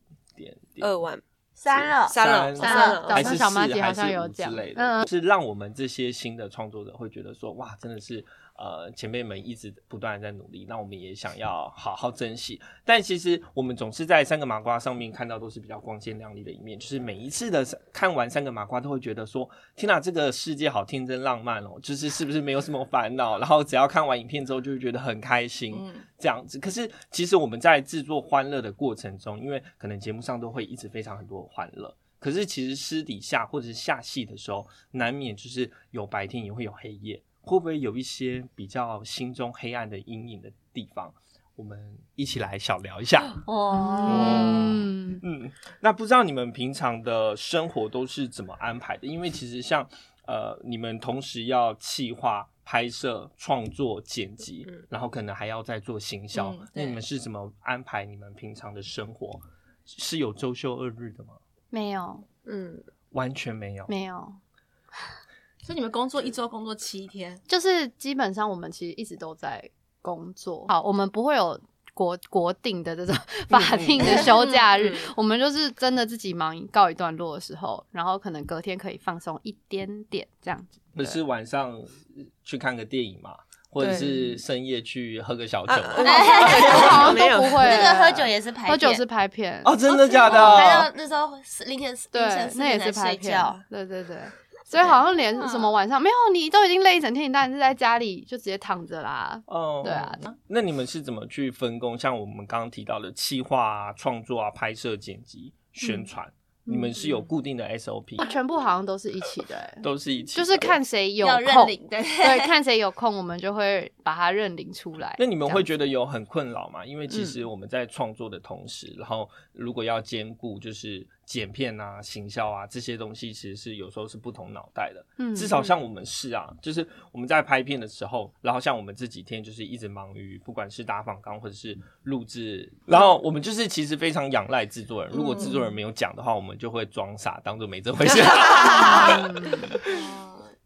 点点二万删了，删了三删了，早还上是小马四姐还好像是有五讲嗯之类的，就是让我们这些新的创作者会觉得说，哇，真的是呃前辈们一直不断的在努力，那我们也想要好好珍惜。但其实我们总是在三个麻瓜上面看到都是比较光鲜亮丽的一面，就是每一次的看完三个麻瓜都会觉得说，天哪、这个世界好天真浪漫哦，就是是不是没有什么烦恼？然后只要看完影片之后就会觉得很开心，嗯这样子。可是其实我们在制作欢乐的过程中，因为可能节目上都会一直非常很多欢乐，可是其实私底下或者是下戏的时候，难免就是有白天也会有黑夜，会不会有一些比较心中黑暗的阴影的地方？我们一起来小聊一下。嗯，嗯，那不知道你们平常的生活都是怎么安排的？因为其实像呃，你们同时要企划、拍摄、创作、剪辑，嗯然后可能还要再做行销，嗯那对你们是怎么安排你们平常的生活？是有周休二日的吗？没有嗯，完全没有。没有，所以你们工作一周工作七天，就是基本上我们其实一直都在工作。好，我们不会有国国定的这种嗯法定的休假日，我们就是真的自己忙告一段落的时候，然后可能隔天可以放松一点点这样子。不是晚上去看个电影嘛，或者对是深夜去喝个小酒啊嘛？好像 没都有不会。那个喝酒也是拍片，喝酒是拍片哦，真的假的？还有那时候是凌晨四对凌晨，四那也点是才拍睡片觉，，啊嗯对对 对。所以好像连什么晚上没有，你都已经累一整天，你当然是在家里就直接躺着啦。哦，对啊。那你们是怎么去分工？像我们刚刚提到的企划啊、创作啊、拍摄、剪辑、宣传，嗯啊你们是有固定的 SOP，、全部好像都是一起的、欸，嗯都是一起，就是。看谁有要空，认领对。 对，看谁有空，我们就会把它认领出来。那你们会觉得得有很困扰吗？因为其实我们在创作的同时，然后如果要兼顾就是剪片啊、行销啊这些东西，其实是有时候是不同脑袋的。嗯至少像我们是啊，就是我们在拍片的时候，然后像我们这几天就是一直忙于不管是打访纲或者是录制，然后我们就是其实非常仰赖制作人。如果制作嗯人没有讲的话，我们就会装傻，当做没这回 事。嗯